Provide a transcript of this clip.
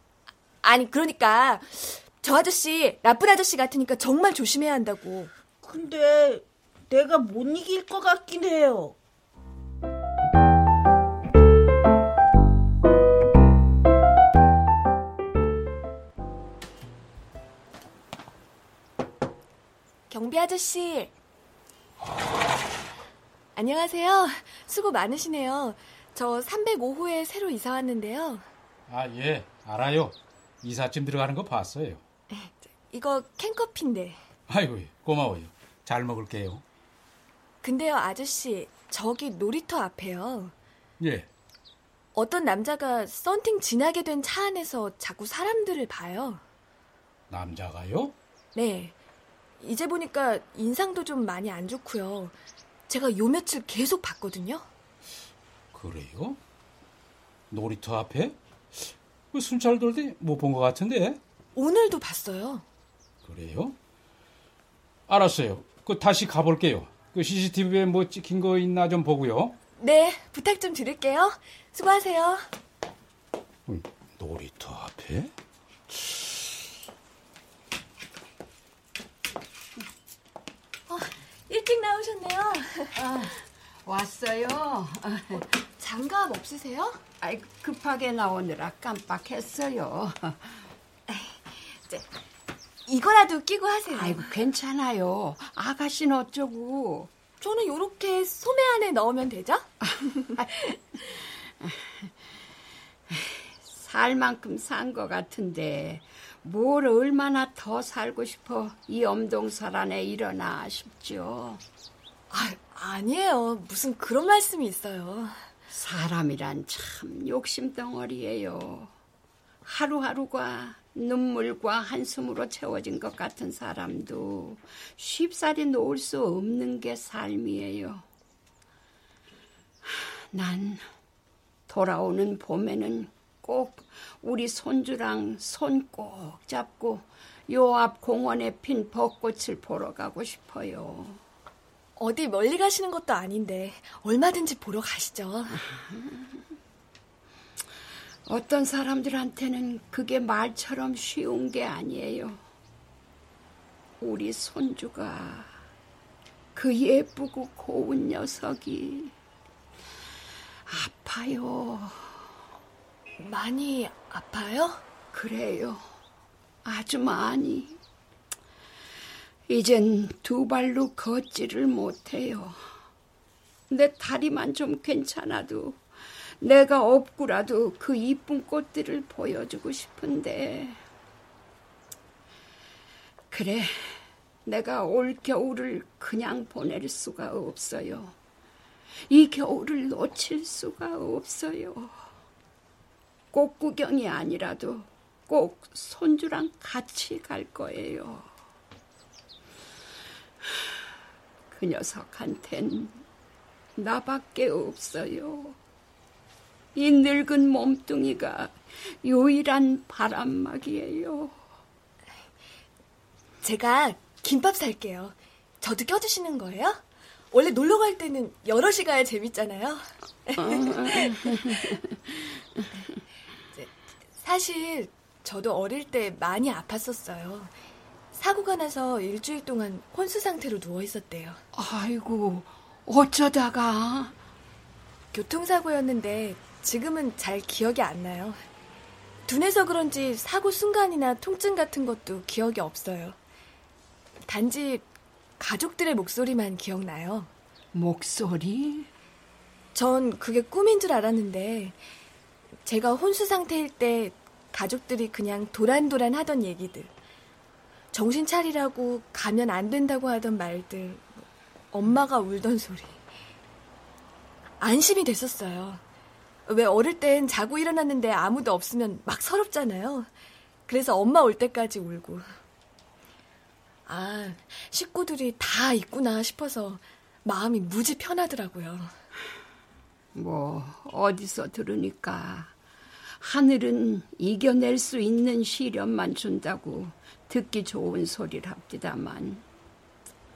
아니, 그러니까 저 아저씨 나쁜 아저씨 같으니까 정말 조심해야 한다고. 근데 내가 못 이길 것 같긴 해요. 경비 아저씨. 안녕하세요. 수고 많으시네요. 저 305호에 새로 이사 왔는데요. 아, 예, 알아요. 이삿짐 들어가는 거 봤어요. 이거 캔커피인데. 아이고, 고마워요. 잘 먹을게요. 근데요, 아저씨, 저기 놀이터 앞에요. 예, 어떤 남자가 썬팅 지나게 된 차 안에서 자꾸 사람들을 봐요. 남자가요? 네. 이제 보니까 인상도 좀 많이 안 좋고요. 제가 요 며칠 계속 봤거든요. 그래요? 놀이터 앞에? 그 순찰 돌때 못본 것 같은데? 오늘도 봤어요. 그래요? 알았어요. 그 다시 가볼게요. 그 CCTV에 뭐 찍힌 거 있나 좀 보고요. 네, 부탁 좀 드릴게요. 수고하세요. 음, 놀이터 앞에? 일찍 나오셨네요. 왔어요. 장갑 없으세요? 아이 급하게 나오느라 깜빡했어요. 이제 이거라도 끼고 하세요. 아이고 괜찮아요. 아가씨는 어쩌고. 저는 요렇게 소매 안에 넣으면 되죠? 살 만큼 산 것 같은데 뭘 얼마나 더 살고 싶어 이 엄동설 안에 일어나 싶죠. 아, 아니에요. 무슨 그런 말씀이 있어요. 사람이란 참 욕심덩어리예요. 하루하루가 눈물과 한숨으로 채워진 것 같은 사람도 쉽사리 놓을 수 없는 게 삶이에요. 난 돌아오는 봄에는 꼭 우리 손주랑 손 꼭 잡고 요 앞 공원에 핀 벚꽃을 보러 가고 싶어요. 어디 멀리 가시는 것도 아닌데 얼마든지 보러 가시죠. 어떤 사람들한테는 그게 말처럼 쉬운 게 아니에요. 우리 손주가 그 예쁘고 고운 녀석이 아파요. 많이 아파요? 그래요. 아주 많이. 이젠 두 발로 걷지를 못해요. 내 다리만 좀 괜찮아도 내가 없고라도 그 이쁜 꽃들을 보여주고 싶은데. 그래, 내가 올 겨울을 그냥 보낼 수가 없어요. 이 겨울을 놓칠 수가 없어요. 꽃 구경이 아니라도 꼭 손주랑 같이 갈 거예요. 그 녀석한텐 나밖에 없어요. 이 늙은 몸뚱이가 유일한 바람막이에요. 제가 김밥 살게요. 저도 껴주시는 거예요? 원래 놀러 갈 때는 여럿이 가야 재밌잖아요. 사실 저도 어릴 때 많이 아팠었어요. 사고가 나서 일주일 동안 혼수 상태로 누워 있었대요. 아이고, 어쩌다가? 교통사고였는데 지금은 잘 기억이 안 나요. 둔해서 그런지 사고 순간이나 통증 같은 것도 기억이 없어요. 단지 가족들의 목소리만 기억나요. 목소리? 전 그게 꿈인 줄 알았는데 제가 혼수 상태일 때 가족들이 그냥 도란도란 하던 얘기들 정신 차리라고 가면 안 된다고 하던 말들 엄마가 울던 소리 안심이 됐었어요. 왜 어릴 땐 자고 일어났는데 아무도 없으면 막 서럽잖아요. 그래서 엄마 올 때까지 울고. 아, 식구들이 다 있구나 싶어서 마음이 무지 편하더라고요. 뭐, 어디서 들으니까 하늘은 이겨낼 수 있는 시련만 준다고 듣기 좋은 소리를 합디다만